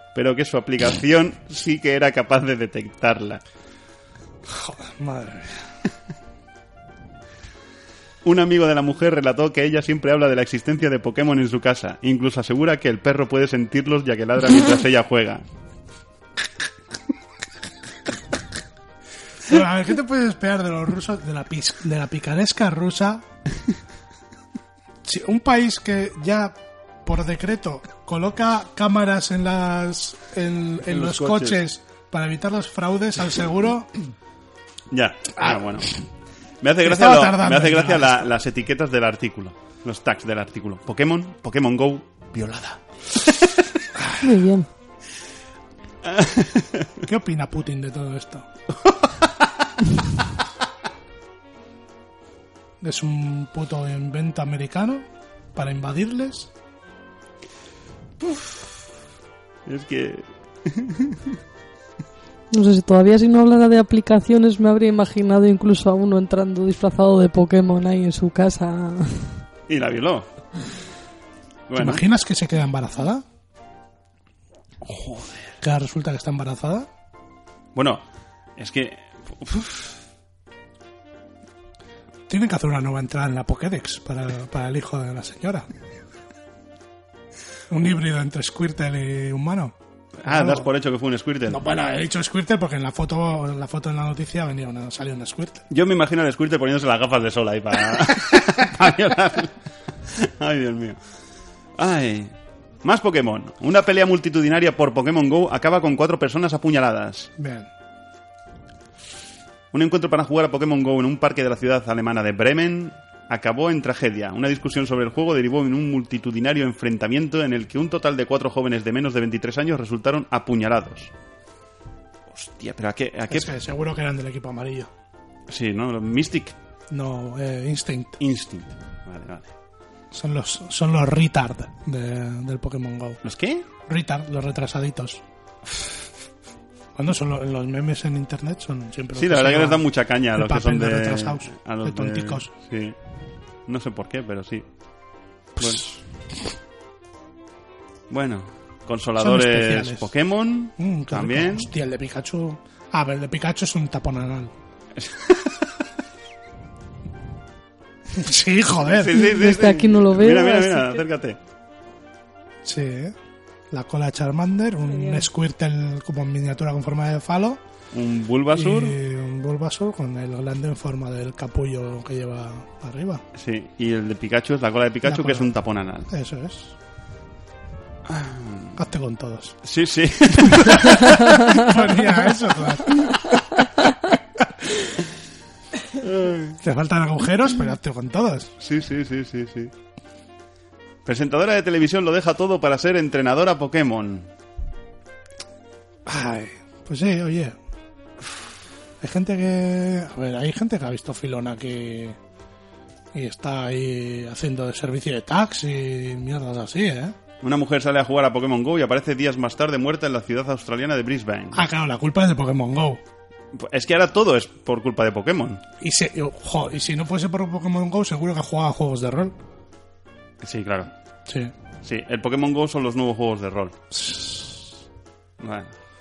pero que su aplicación sí que era capaz de detectarla. Madre mía. Un amigo de la mujer relató que ella siempre habla de la existencia de Pokémon en su casa. Incluso asegura que el perro puede sentirlos ya que ladra mientras ella juega. Bueno, a ver, ¿qué te puedes esperar de los rusos, de la, pis- de la picaresca rusa? Si un país que ya por decreto coloca cámaras en las en, en En los, los coches. coches. para evitar los fraudes al seguro, Ya, ah, bueno. Me hace gracia, Estaba lo- tardando me hace en gracia llegar la- las etiquetas del artículo, los tags del artículo. Pokémon, Pokémon Go, violada. Muy bien. ¿qué opina Putin de todo esto? Es un puto invento americano para invadirles. Es que No sé si todavía si no hablara de aplicaciones me habría imaginado incluso a uno entrando disfrazado de Pokémon ahí en su casa. y la violó. ¿Te Bueno, imaginas que se queda embarazada? Joder. Que ahora resulta que está embarazada. bueno, es que uf, Tienen que hacer una nueva entrada en la Pokédex para, para el hijo de la señora. Un híbrido entre Squirtle y humano. ah, das por hecho que fue un Squirtle. No, bueno, he dicho Squirtle porque en la foto, en la foto en la noticia venía una, salió un Squirtle. Yo me imagino al Squirtle poniéndose las gafas de sol ahí para, para violar. Ay, Dios mío. Ay. Más Pokémon. Una pelea multitudinaria por Pokémon Go acaba con cuatro personas apuñaladas. Bien. Un encuentro para jugar a Pokémon Go en un parque de la ciudad alemana de Bremen acabó en tragedia. Una discusión sobre el juego derivó en un multitudinario enfrentamiento en el que un total de cuatro jóvenes de menos de 23 años resultaron apuñalados. Hostia, pero ¿a qué? A qué? Es que seguro que eran del equipo amarillo. Sí, ¿no? Mystic No, eh, Instinct. Instinct. Vale, vale. Son los, son los retard de- del Pokémon GO. ¿Los qué? Retard, los retrasaditos. Cuando son lo- los memes en internet son siempre Sí, los la verdad que se les dan llaman mucha caña a el los que son papel de... de retrasados, a los de tonticos. sí. No sé por qué, pero sí. Pues Bueno. Bueno, consoladores especiales. Pokémon Mm, qué también. rico. Hostia, el de Pikachu. Ah, pero el de Pikachu es un tapón anal. sí, joder. Sí, Sí, sí, sí, Desde sí. aquí no lo veo, Mira, mira, así mira, que- acércate. ¿eh? La cola de Charmander, un Genial. Squirtle como en miniatura con forma de falo. Un Bulbasur. Y un Bulbasaur con el glande en forma del capullo que lleva arriba. Sí, y el de Pikachu es la cola de Pikachu, La que es cola. un tapón anal. Eso es. Ah. Hazte con todos. Sí, sí. Ponía eso, claro. Te faltan agujeros, pero hazte con todos. sí, sí, sí, sí, sí. Presentadora de televisión lo deja todo para ser entrenadora Pokémon. Ay, pues sí, oye. Hay gente que. A ver, hay gente que ha visto Filona que. y está ahí haciendo el servicio de taxi y mierdas así, ¿eh? Una mujer sale a jugar a Pokémon Go y aparece días más tarde muerta en la ciudad australiana de Brisbane. Ah, claro, la culpa es de Pokémon Go. Es que ahora todo es por culpa de Pokémon. Y si, jo, y si no fuese por Pokémon Go, seguro que jugaba a juegos de rol. Sí, claro. Sí. Sí, el Pokémon Go son los nuevos juegos de rol. Bueno.